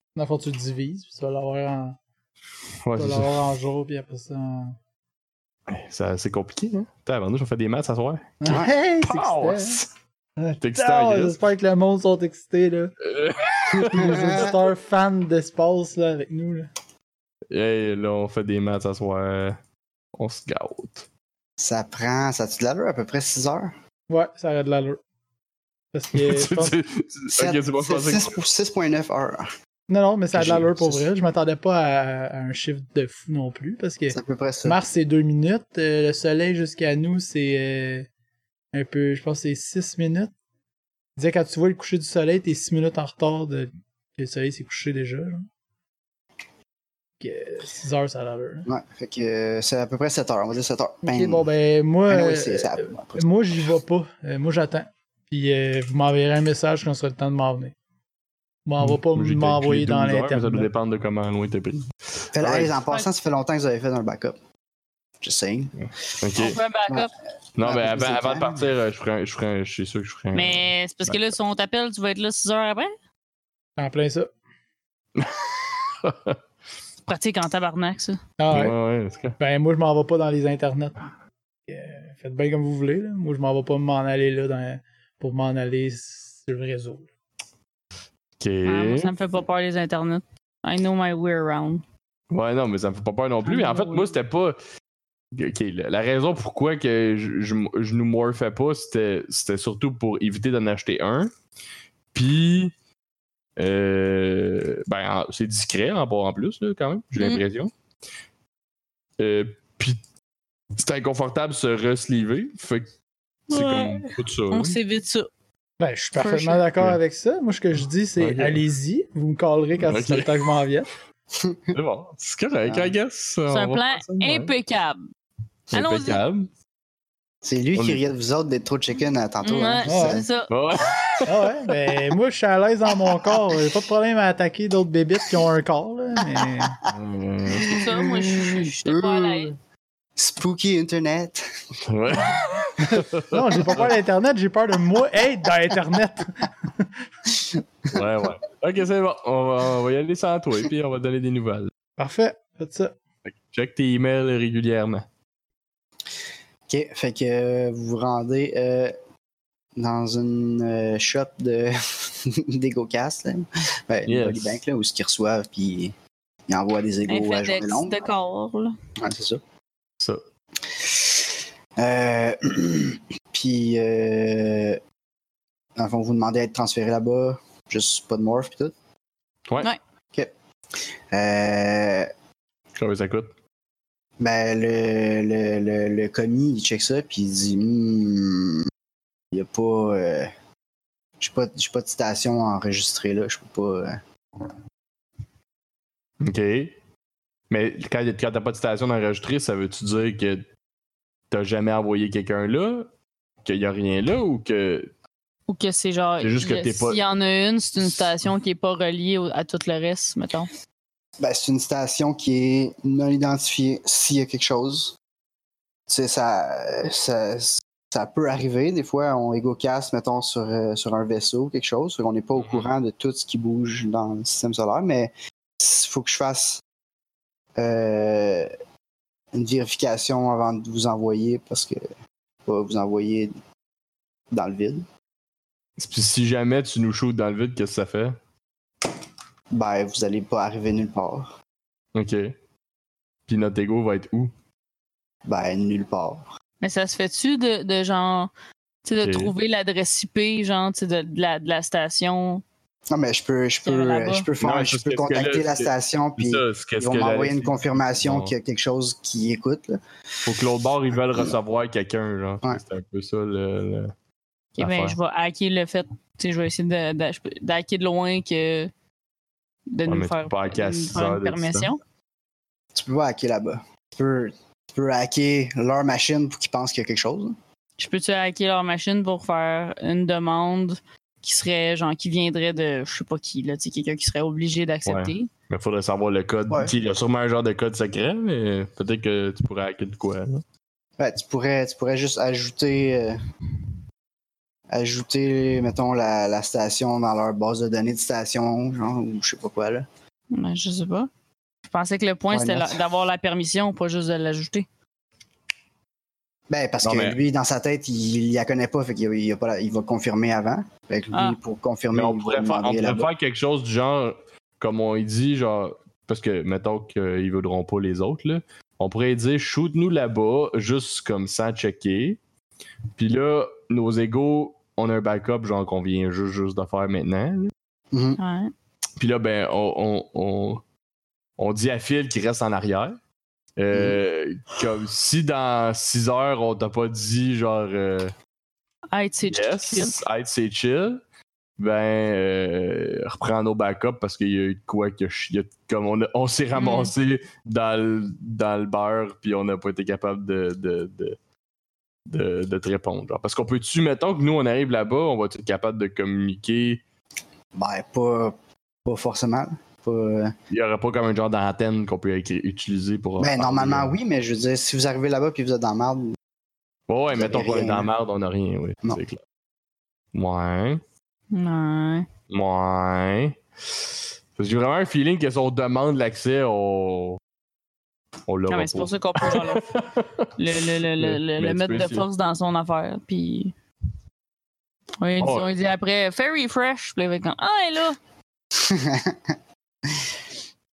Dans le fond, tu le divises, puis tu vas l'avoir en, Ouais, tu vas c'est ça. l'avoir en jour, puis après ça. en- Ça, C'est compliqué, hein. Putain, avant nous, je fais des maths à soir. Hey, c'est Pow! excitant. T'es excitant, Ah, Chris. J'espère que le monde sont excités, là. Euh, Tous les auditeurs fans d'espace, là, avec nous, là. hey, là, on fait des maths à soir. On se gâte. Ça prend. Ça a-tu de l'allure à peu près 6 heures? Ouais, ça aurait de l'allure. Parce que. Tu- je pense- tu- tu- Sept- Ok, c'est bon, je six- pensais que- six pour- 6.9 heures. Non, non, mais ça a de J'ai- l'allure pour c'est- vrai. Je m'attendais pas à, à un chiffre de fou non plus, parce que C'est à peu près ça. Mars, c'est 2 minutes. euh, le soleil jusqu'à nous, c'est euh, un peu. Je pense que c'est 6 minutes. Je disais, quand tu vois le coucher du soleil, t'es 6 minutes en retard de. que Le soleil s'est couché déjà, là. Que 6 heures, ça a de l'allure. Ouais, fait que euh, c'est à peu près 7 heures. On va dire 7 heures. Ok, bon, ben, moi. Ben oui, c'est- euh, c'est à- après- Moi, j'y vais pas. Euh, moi, j'attends. Puis euh, vous m'enverrez un message quand ce sera le temps de m'en venir. M'en va pas Mm. Moi, j'ai m'envoyer dans calculé 12 heures, mais Ça doit l'internet. dépendre de comment loin t'es pris. euh, Fait- Ouais. hey, en passant, ça fait longtemps que vous avez fait dans le backup. Je sais. Ok. On fait un backup, Non, Ouais, mais c'est avant, clair. avant de partir, euh, je ferai, un- je ferai, un- je suis sûr que je ferai. un- mais c'est parce que là, si on t'appelle, tu vas être là 6 heures après. En plein ça. C'est pratique en tabarnak, ça. Ah Ouais, ouais. ouais, c'est clair. Ben, moi, je m'en vais pas dans les internets. Euh, faites bien comme vous voulez. là. Moi, je m'en vais pas m'en aller là dans- pour m'en aller sur le réseau. là. Ok. Ah, moi, ça me fait pas peur les internets. I know my way around. Ouais, non, mais ça me fait pas peur non plus. Ah, Mais en fait, moi, c'était pas. Ok, la la raison pourquoi que je, je, je nous morphais pas, c'était c'était surtout pour éviter d'en acheter un. Puis. euh, ben, en- c'est discret en, en plus, là, quand même, j'ai Mm. l'impression. Euh, puis, c'était inconfortable de se resliver. Fait que c'est Ouais. comme tout ça. On là. s'évite ça. Ben, je suis For parfaitement sure. d'accord Ouais. avec ça. Moi, ce que je dis, c'est Ok. allez-y. Vous me callerez quand Ok. c'est le temps que je m'en vienne. C'est bon, c'est correct, Ah. I guess. C'est un plan impeccable. Allons-y. impeccable. C'est lui On qui est- riait de vous autres d'être trop chicken à tantôt. hein. Ouais, Ouais. c'est ça. Ouais. Ah ouais, ben, moi, je suis à l'aise dans mon corps. J'ai pas de problème à attaquer d'autres bébites qui ont un corps, là, mais. Euh, C'est ça, moi, je- je je- j'étais pas à l'aise. Spooky Internet. ouais. Non, j'ai pas peur d'Internet, j'ai peur de moi être dans Internet. Ouais, ouais. Ok, c'est bon. On va, on va y aller sans toi et puis on va te donner des nouvelles. Parfait, faites ça. Fait que Check tes emails régulièrement. Ok, fait que euh, vous vous rendez euh, dans une euh, shop de d'EgoCast, là. Ben, Yes. Polybank, là, où ce qu'ils reçoivent, puis ils envoient des Un égos à journée FedEx longue. de corps, là. Ouais, c'est ça. Ça. Euh, puis, euh, dans le fond, vous demandez à être transféré là-bas, juste pas de morph pis tout. Ouais. Ouais. Ok. Euh, Combien ça coûte? ben, le, le, le, le commis, il check ça, puis il dit Hmm, il y a pas. Euh, j'ai pas, j'ai pas de citation enregistrée là, je peux pas. euh. Ok. Mais quand, quand t'as pas de station d'enregistrer, ça veut-tu dire que t'as jamais envoyé quelqu'un là? Qu'il y a rien là ou que. Ou que c'est genre. C'est juste que t'es pas- S'il y en a une, c'est une station qui est pas reliée au- à tout le reste, mettons. Ben, c'est une citation qui est non identifiée s'il y a quelque chose. Tu sais, ça, ça, ça peut arriver. Des fois, on égocasse, mettons, sur, euh, sur un vaisseau ou quelque chose. On n'est pas au Mhm. courant de tout ce qui bouge dans le système solaire, mais il faut que je fasse euh, une vérification avant de vous envoyer parce que je vais vous envoyer dans le vide. Puis si jamais tu nous shoots dans le vide, qu'est-ce que ça fait? Ben, vous n'allez pas arriver nulle part. Ok. Puis notre ego va être où? Ben, nulle part. Mais ça se fait-tu de, de genre. Tu sais, de Ok. trouver l'adresse IP, genre, tu sais, de, de la, de la station. Non, mais je peux, je peux, Tiens, là-bas. je peux, faire- Non, mais je parce peux que- parce que contacter là, la c'est- station, puis ce Ils vont m'envoyer une confirmation qu'il y a quelque chose qui écoute. là. Faut que l'autre bord, ils veulent recevoir quelqu'un, genre. Ouais. C'est un peu ça le. le- Ok, ben, l'affaire. je vais hacker le fait. Tu sais, je vais essayer de- de- je peux- d'hacker de loin que. De Ouais, mais nous tu faire. peux pas hacker à de nous six faire heures une de distance. permission. Tu peux pas hacker là-bas. Tu peux, tu tu peux hacker leur machine pour qu'ils pensent qu'il y a quelque chose. Je peux-tu hacker leur machine pour faire une demande qui serait, genre, qui viendrait de, je sais pas qui, là, tu sais, quelqu'un qui serait obligé d'accepter. Mais faudrait savoir le code. Ouais. Il y a sûrement un genre de code secret, mais peut-être que tu pourrais hacker de quoi. là. Ouais, tu pourrais, tu pourrais juste ajouter, euh, ajouter, mettons, la, la station dans leur base de données de station, genre, ou je sais pas quoi, là. Ben, je sais pas. Je pensais que le point, Ouais, c'était non. la- d'avoir la permission, pas juste de l'ajouter. Ben, parce Non, que mais- lui, dans sa tête, il, il la connaît pas, fait qu'il il a pas la- il va confirmer avant. Fait que lui, Ah. pour confirmer, Mais on il va pourrait, faire, on demander pourrait là-bas. faire quelque chose du genre, comme on y dit, genre, parce que mettons qu'ils voudront pas les autres, là, on pourrait dire shoot-nous là-bas, juste comme sans checker. Puis là, nos égaux, on a un backup, genre qu'on vient juste, juste de faire maintenant. là. Mhm. Ouais. Puis là, ben, on, on, on, on dit à Phil qu'il reste en arrière. Euh, Mm. Comme si dans 6 heures, on t'a pas dit, genre. euh, Ah, tu sais, Yes, hey, c'est chill. Ben, euh, reprends nos backups parce qu'il y a eu de quoi que je- il y a- comme on, a- on s'est ramassé dans, le, dans le beurre puis on n'a pas été capable de, de, de, de- de te répondre. genre. Parce qu'on peut-tu, mettons que nous on arrive là-bas, on va être capable de communiquer. Ben, pas, pas forcément. Pas, euh, Il n'y aura pas comme un genre d'antenne qu'on peut écri- utiliser pour. Ben, parler, normalement, là. oui, mais je veux dire, si vous arrivez là-bas puis vous êtes dans la merde, Ouais, ouais, Vous mettons avez qu'on est rien, dans la là. merde, on n'a rien, oui. Non. C'est clair. Ouais. Ouais. Ouais. Parce que j'ai vraiment un feeling que si on demande l'accès, on. On Ah, l'aura. mais c'est pas. pour ça qu'on peut genre, le, le, le, le, Mais le- le tu mettre peux de essayer. force dans son affaire. Puis. Oui, Oh. on dit après Fairy Fresh. Puis là, il va être comme, Ah, elle est là.